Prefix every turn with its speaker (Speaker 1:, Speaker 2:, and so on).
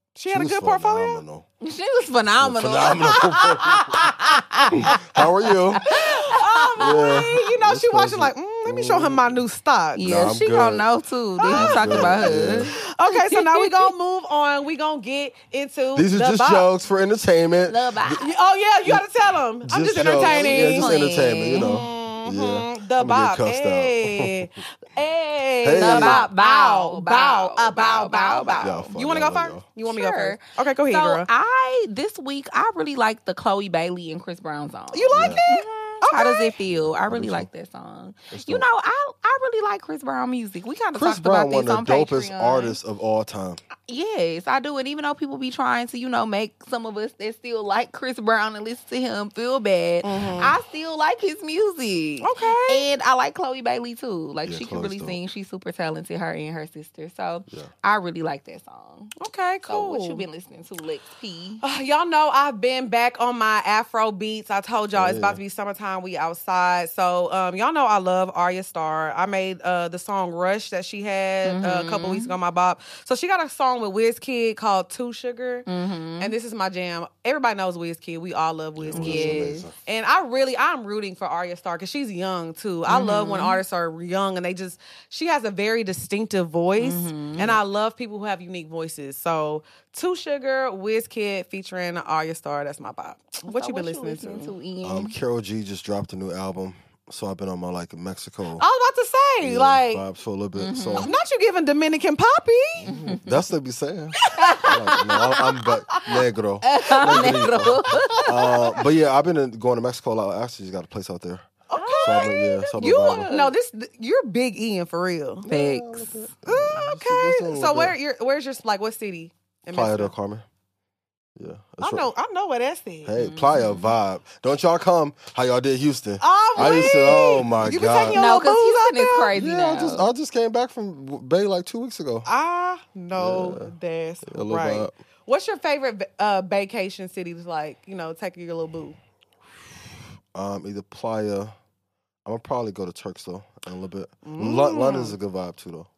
Speaker 1: She, had a
Speaker 2: was
Speaker 1: good portfolio.
Speaker 2: phenomenal.
Speaker 3: She was phenomenal.
Speaker 2: Phenomenal. How are you?
Speaker 1: Oh,
Speaker 2: Yeah.
Speaker 1: man, you know
Speaker 2: This
Speaker 1: she watching
Speaker 2: person-
Speaker 1: like, mm, let me show her my new stock.
Speaker 3: Yeah,
Speaker 2: Nah, I'm
Speaker 3: she
Speaker 2: good.
Speaker 3: gonna know too. Then you talked about her.
Speaker 2: Yeah.
Speaker 1: Okay, so now we gonna move on. We gonna get into
Speaker 2: These are
Speaker 1: the
Speaker 2: just
Speaker 1: box.
Speaker 2: jokes for entertainment.
Speaker 3: Love bye.
Speaker 1: Oh yeah, you gotta tell them. I'm just
Speaker 2: jokes. Yeah,
Speaker 1: entertaining.
Speaker 2: just entertainment. You know.
Speaker 1: Mhm.
Speaker 2: Yeah.
Speaker 1: The
Speaker 2: I'm gonna
Speaker 1: bop.
Speaker 2: get cussed out.
Speaker 1: Hey. hey.
Speaker 2: Hey.
Speaker 1: The bop. Bow. Bow.
Speaker 3: Bow, bow,
Speaker 1: Uh, bow. Bow.
Speaker 3: bow,
Speaker 2: Y'all
Speaker 1: Bow.
Speaker 2: fuck
Speaker 1: You want to go
Speaker 2: y'all
Speaker 1: first?
Speaker 2: know.
Speaker 1: You want me to go
Speaker 3: Sure.
Speaker 1: first? Okay, go ahead,
Speaker 3: so
Speaker 1: girl.
Speaker 3: I this week I really like the Chloe Bailey and Chris Brown song.
Speaker 1: You like it?
Speaker 3: Mhm. How does it feel? I really
Speaker 2: do.
Speaker 3: like that song.
Speaker 2: Let's
Speaker 3: You
Speaker 2: do it.
Speaker 3: know, I I really like Chris Brown music. We kind of
Speaker 2: Chris
Speaker 3: talked
Speaker 2: Brown,
Speaker 3: about
Speaker 2: one
Speaker 3: this
Speaker 2: of
Speaker 3: on
Speaker 2: the dopest
Speaker 3: Patreon.
Speaker 2: artists of all time.
Speaker 3: Yes, I do. And even though people be trying to, you know, make some of us that still like Chris Brown and listen to him feel bad, I still like his music.
Speaker 1: Mm-hmm. Okay.
Speaker 3: And I like Chloe Bailey too. Like
Speaker 2: Yeah,
Speaker 3: she can
Speaker 2: Chloe's
Speaker 3: really
Speaker 2: dope.
Speaker 3: sing. She's super talented, her and her sister. So
Speaker 2: Yeah.
Speaker 3: I really like that song.
Speaker 1: Okay,
Speaker 3: So
Speaker 1: cool.
Speaker 3: what you been listening to, Lex P?
Speaker 1: Ugh, Y'all know I've been back on my Afro beats. I told y'all it's
Speaker 2: Yeah.
Speaker 1: about to be summertime. time. We outside. So um, y'all know I love Arya Star. I made uh, the song Rush that she had uh, a couple weeks ago on my bop. So she got a song with Wizkid called Two Sugar. And this is my jam. Everybody knows Wizkid. We all love Wizkid. and I really, I'm rooting for Arya Star because she's young too. I love when artists are young and they just, she has a very distinctive voice. And I love people who have unique voices. So Two Sugar, Wizkid featuring Arya Star. That's my bop. What you been listening, to? Mm-hmm.
Speaker 2: Um, Carol G just dropped a new album, so I've been on my like Mexico
Speaker 1: I was about to say,
Speaker 2: you know,
Speaker 1: Oh, like, mm-hmm.
Speaker 2: vibes for a little bit. So
Speaker 1: not you giving Dominican Poppy.
Speaker 2: that's what they be saying. Like, no, I'm back, negro. Negrito. uh, but yeah, I've been in- going to Mexico a lot. I actually just got a place out there. Okay. So I've been, yeah, so I've been
Speaker 1: You
Speaker 2: vibing.
Speaker 1: no, this you're big Ian for real.
Speaker 3: Facts.
Speaker 1: Ooh, okay,
Speaker 2: this one
Speaker 1: so
Speaker 2: was
Speaker 1: where
Speaker 2: good.
Speaker 1: your where's your like what city? in
Speaker 2: Playa
Speaker 1: Mexico?
Speaker 2: del Carmen. Yeah.
Speaker 1: I
Speaker 2: that's right.
Speaker 1: know, I know where that's at.
Speaker 2: Hey, Playa vibe. Don't y'all come how y'all did Houston.
Speaker 1: Oh,
Speaker 2: I used to.
Speaker 1: wait.
Speaker 2: Oh my
Speaker 1: You be
Speaker 2: god.
Speaker 1: taking your
Speaker 3: No,
Speaker 1: little
Speaker 3: because
Speaker 1: booze out
Speaker 3: Houston is
Speaker 1: there?
Speaker 3: crazy
Speaker 2: yeah,
Speaker 3: now.
Speaker 2: I just I just came back from Bay like two weeks ago.
Speaker 1: I know that's
Speaker 2: a little
Speaker 1: right.
Speaker 2: vibe.
Speaker 1: What's your favorite va- uh, vacation city? that's like you know, taking your little boo.
Speaker 2: Um, either Playa. I'm gonna probably go to Turks though in a little bit. Lon- London's
Speaker 1: Mm.
Speaker 2: a good vibe too though.